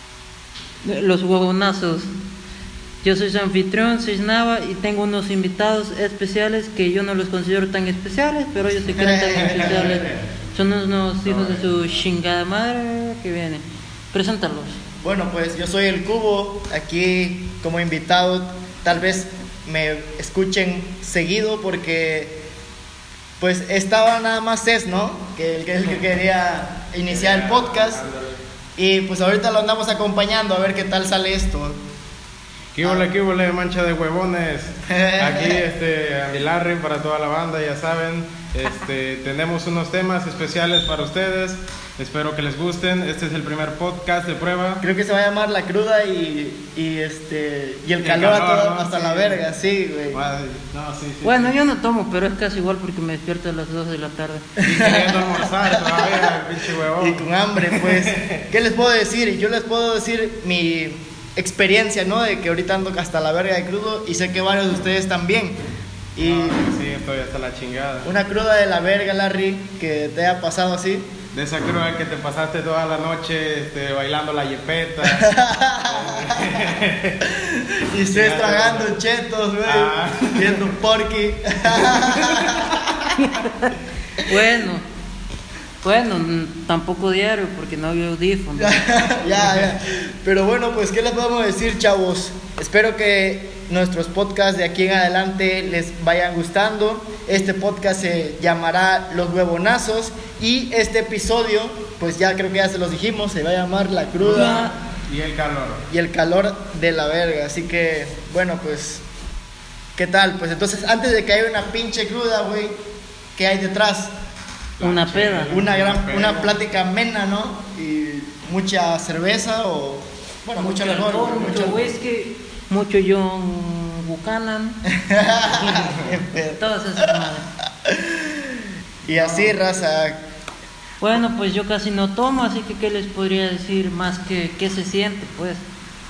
de Los Huevonazos. Yo soy su anfitrión, soy Nava y tengo unos invitados especiales que yo no los considero tan especiales, pero ellos se creen tan especiales. Son unos hijos de su chingada madre que vienen. Preséntalos. Bueno, pues yo soy el Cubo, aquí como invitado. Tal vez me escuchen seguido porque pues estaba nada más es, ¿no? Que el que, el que quería iniciar el podcast. Y pues ahorita lo andamos acompañando a ver qué tal sale esto. ¿Qué huele, qué huele, mancha de huevones? Aquí, este, a mi Larry para toda la banda, ya saben. Este, tenemos unos temas especiales para ustedes. Espero que les gusten. Este es el primer podcast de prueba. Creo que se va a llamar La Cruda y, y este y el calor, a calor, todo- ¿no? hasta Sí. la verga, sí, güey. Ay, No, sí, sí. Bueno, yo no tomo, pero es casi igual porque me despierto a las 2 de la tarde. Y queriendo almorzar todavía, pinche huevón. Y con hambre, pues. ¿Qué les puedo decir? Yo les puedo decir mi experiencia, ¿no? De que ahorita ando hasta la verga de crudo y sé que varios de ustedes también. Y No, sí, estoy hasta la chingada. una cruda de la verga, Larry, que te ha pasado así. De esa cruda que te pasaste toda la noche este, bailando la yepeta. Y estés Ya, tragando ya. chetos, güey. Ah. Viendo un porky. Bueno, bueno, n- tampoco diario porque no había audífonos. ya, ya. Pero bueno, pues, ¿qué les podemos decir, chavos? Espero que nuestros podcasts de aquí en adelante les vayan gustando. Este podcast se llamará Los Huevonazos. Y este episodio, pues ya creo que ya se los dijimos, se va a llamar La Cruda y el calor. y el Calor de la Verga. Así que, bueno, pues, ¿qué tal? Pues entonces, antes de que haya una pinche cruda, güey, ¿qué hay detrás? Una peda. una gran peda. una plática amena, ¿no? Y mucha cerveza o bueno, mucho, alcohol, alcohol, mucho mucho whisky, mucho John Buchanan, todas esas madres. Y así raza. Bueno, pues yo casi no tomo, así que qué les podría decir más que qué se siente, pues.